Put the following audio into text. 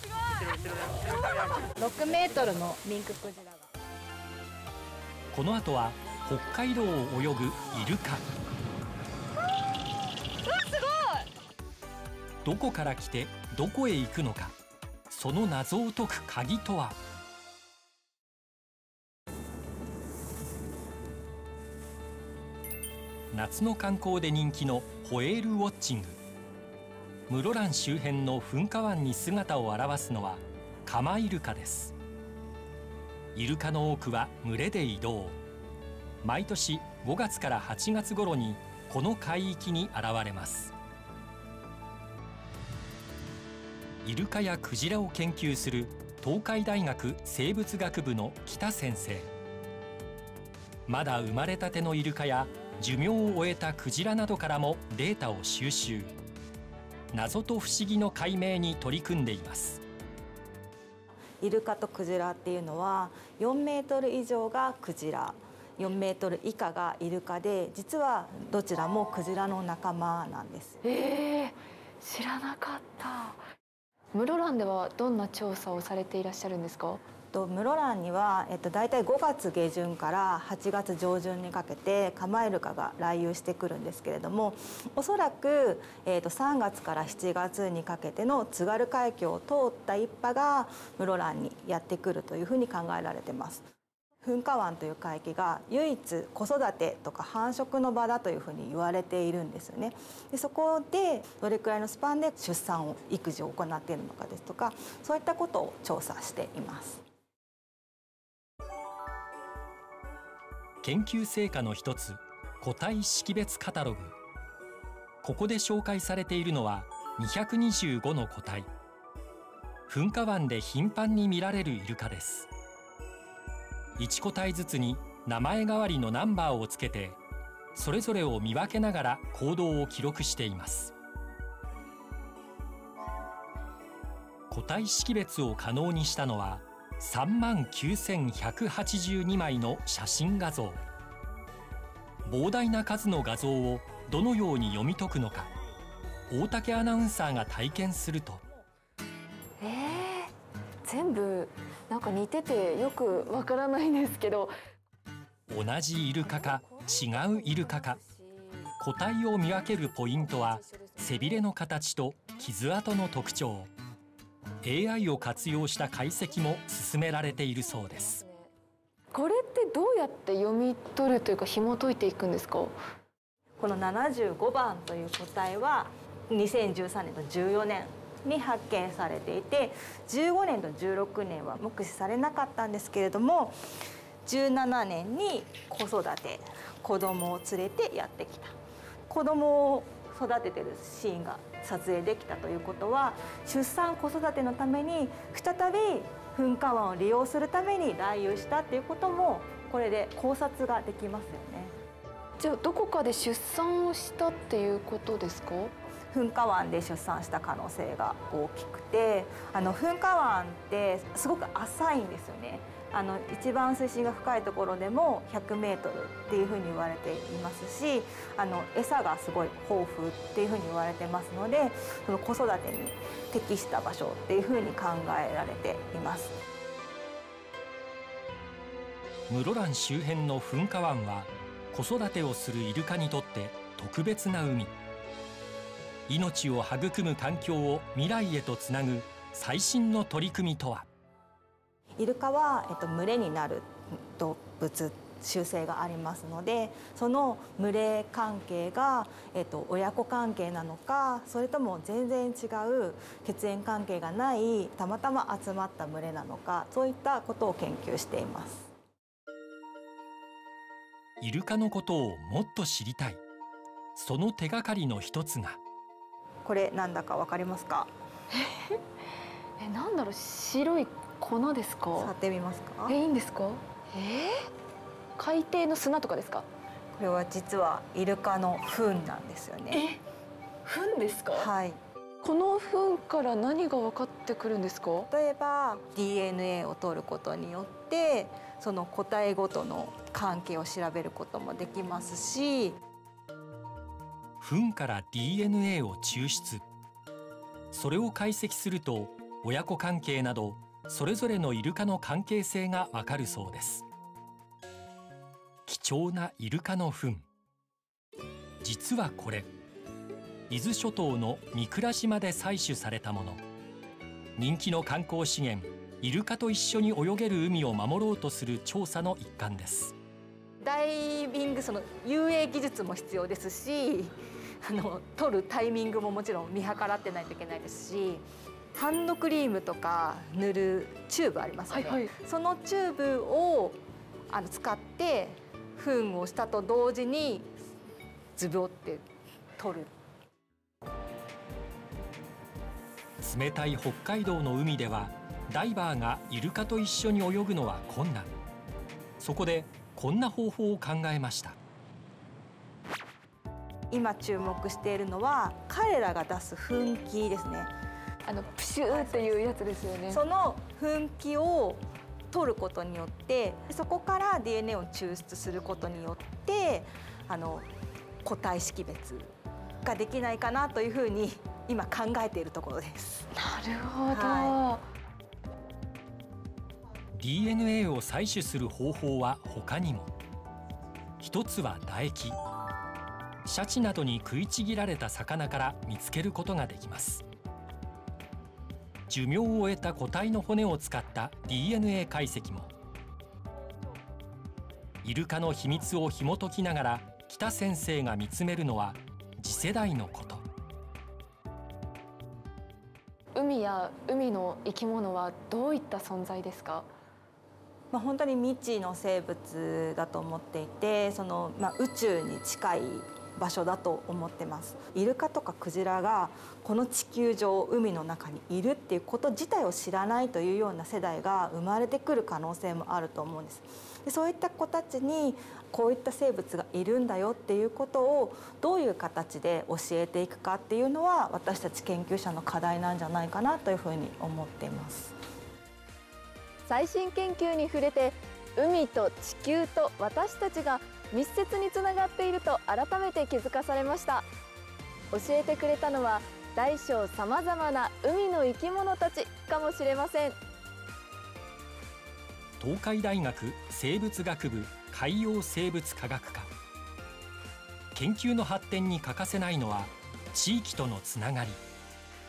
6メートルのミンククジラがこの後は北海道を泳ぐイルカ。どこから来てどこへ行くのか。その謎を解く鍵とは。夏の観光で人気のホエールウォッチング。室蘭周辺の噴火湾に姿を現すのはカマイルカです。イルカの多くは群れで移動。毎年5月から8月頃にこの海域に現れます。イルカやクジラを研究する東海大学生物学部の北先生。まだ生まれたてのイルカや寿命を終えたクジラなどからもデータを収集。謎と不思議の解明に取り組んでいます。イルカとクジラっていうのは4メートル以上がクジラ4メートル以下がイルカで実はどちらもクジラの仲間なんです。えー、知らなかった。室蘭ではどんな調査をされていらっしゃるんですか？と室蘭には、えっと、大体5月下旬から8月上旬にかけてカマイルカが来遊してくるんですけれどもおそらく、えっと、3月から7月にかけての津軽海峡を通った一派が室蘭にやってくるというふうに考えられてます。噴火湾という海域が唯一子育てとか繁殖の場だというふうに言われているんですよねでそこでどれくらいのスパンで出産を育児を行っているのかですとかそういったことを調査しています研究成果の一つ個体識別カタログ。ここで紹介されているのは225の個体。噴火湾で頻繁に見られるイルカです。1個体ずつに名前代わりのナンバーをつけてそれぞれを見分けながら行動を記録しています。個体識別を可能にしたのは3万9182枚の写真画像膨大な数の画像をどのように読み解くのか。大竹アナウンサーが体験すると。えー、全部なんか似ててよくわからないんですけど。同じイルカか違うイルカか。個体を見分けるポイントは背びれの形と傷跡の特徴 AI を活用した解析も進められているそうです。これってどうやって読み取るというか紐解いていくんですか？この75番という個体は2013年と14年に発見されていて15年と16年は目視されなかったんですけれども17年に子育て子供を連れてやってきた。子供を育ててるシーンが撮影できたということは出産子育てのために再び噴火湾を利用するために来遊したっていうこともこれで考察ができますよね。じゃあどこかで出産をしたっていうことですか？噴火湾で出産した可能性が大きくてあの噴火湾ってすごく浅いんですよねあの一番水深が深いところでも100メートルっていうふうに言われていますしあの餌がすごい豊富っていうふうに言われてますのでその子育てに適した場所っていうふうに考えられています。室蘭周辺の噴火湾は子育てをするイルカにとって特別な海。命を育む環境を未来へとつなぐ最新の取り組みとは？イルカは、えっと、群れになる動物習性がありますのでその群れ関係が、えっと、親子関係なのかそれとも全然違う血縁関係がないたまたま集まった群れなのかそういったことを研究しています。イルカのことをもっと知りたい。その手がかりの一つが。これなんだかわかりますか？えなんだろう白い粉ですか？触ってみますか？えいいんですか？え？ー、海底の砂とかですか？これは実はイルカの糞なんですよね。糞ですか？はい。この糞から何が分かってくるんですか？例えば DNA を取ることによってその個体ごとの関係を調べることもできますし。糞から DNA を抽出。それを解析すると親子関係などそれぞれのイルカの関係性がわかるそうです。貴重なイルカの糞。実はこれ伊豆諸島の三倉島で採取されたもの。人気の観光資源イルカと一緒に泳げる海を守ろうとする調査の一環です。ダイビングその遊泳技術も必要ですしあの取るタイミングももちろん見計らってないといけないですしハンドクリームとか塗るチューブありますよね、はいはい、そのチューブをあの使って糞をしたと同時にズボって取る。冷たい北海道の海ではダイバーがイルカと一緒に泳ぐのは困難。そこでこんな方法を考えました。今注目しているのは彼らが出す噴気ですねあのプシューっていうやつですよね。その噴気を取ることによってそこから DNA を抽出することによってあの個体識別ができないかなというふうに今考えているところです。なるほど、はい、DNA を採取する方法は他にも。一つは唾液。シャチなどに食いちぎられた魚から見つけることができます寿命を終えた個体の骨を使った DNA 解析も。イルカの秘密を紐解きながら北先生が見つめるのは次世代のこと。海や海の生き物はどういった存在ですか？まあ、本当に未知の生物だと思っていてその、まあ、宇宙に近い場所だと思ってます。イルカとかクジラがこの地球上海の中にいるっていうこと自体を知らないというような世代が生まれてくる可能性もあると思うんです。でそういった子たちにこういった生物がいるんだよっていうことをどういう形で教えていくかっていうのは私たち研究者の課題なんじゃないかなというふうに思っています。最新研究に触れて海と地球と私たちが密接につながっていると改めて気づかされました。教えてくれたのは大小さまざまな海の生き物たちかもしれません。東海大学生物学部海洋生物科学科。研究の発展に欠かせないのは地域とのつながり。